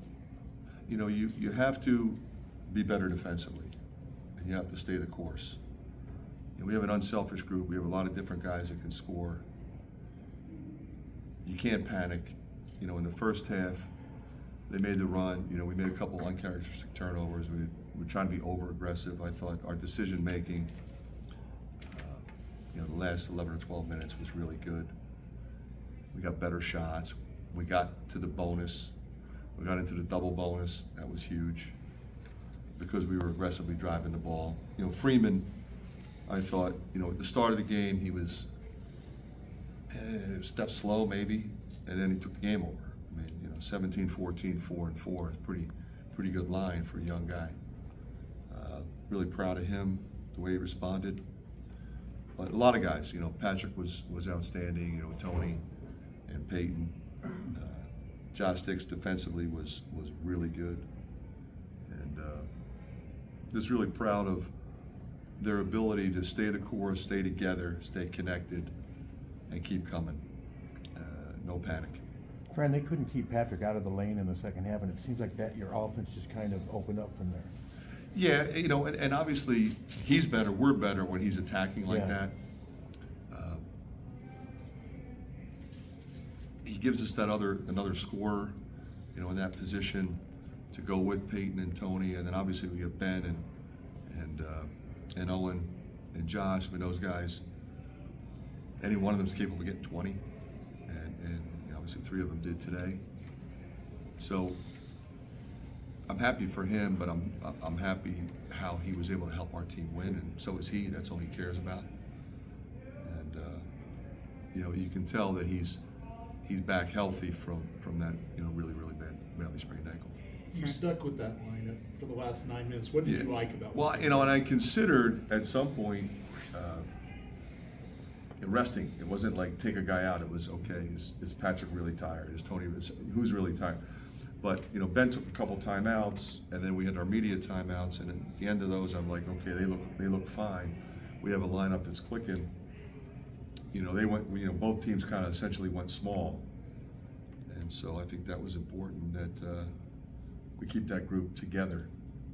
You know, you, you have to be better defensively, and you have to stay the course. We have an unselfish group. We have a lot of different guys that can score. You can't panic. You know, in the first half, they made the run. You know, we made a couple uncharacteristic turnovers. We were trying to be over aggressive. I thought our decision making, uh, you know, the last 11 or 12 minutes was really good. We got better shots. We got to the bonus. We got into the double bonus. That was huge because we were aggressively driving the ball. You know, Freeman, I thought, you know, at the start of the game, he was eh, a step slow maybe, and then he took the game over. I mean, you know, 17, 14, 4 and 4 is pretty, pretty good line for a young guy. Uh, really proud of him, the way he responded. But a lot of guys, you know, Patrick was was outstanding. You know, Tony and Payton. Uh, Josh Dix defensively was was really good, and uh, just really proud of their ability to stay the course, stay together, stay connected, and keep coming. Uh, no panic. Fran, they couldn't keep Patrick out of the lane in the second half, and it seems like that your offense just kind of opened up from there. Yeah, you know, and, and obviously he's better. We're better when he's attacking like Yeah. that. Gives us that other another scorer, you know, in that position to go with Payton and Tony, and then obviously we have Ben and and uh, and Owen and Josh. I mean, those guys. Any one of them is capable of getting 20, and, and obviously three of them did today. So I'm happy for him, but I'm I'm happy how he was able to help our team win, and so is he. That's all he cares about. And uh, you know, you can tell that he's he's back healthy from from that you know really really bad badly sprained ankle. You stuck with that lineup for the last nine minutes. What did you like about? It? Well, you know, and I considered at some point uh, resting. It wasn't like take a guy out. It was okay. Is, is Patrick really tired? Is Tony? Is, who's really tired? But you know, Ben took a couple timeouts, and then we had our media timeouts. And at the end of those, I'm like, okay, they look they look fine. We have a lineup that's clicking. You know, they went. You know, both teams kind of essentially went small, and so I think that was important that uh, we keep that group together.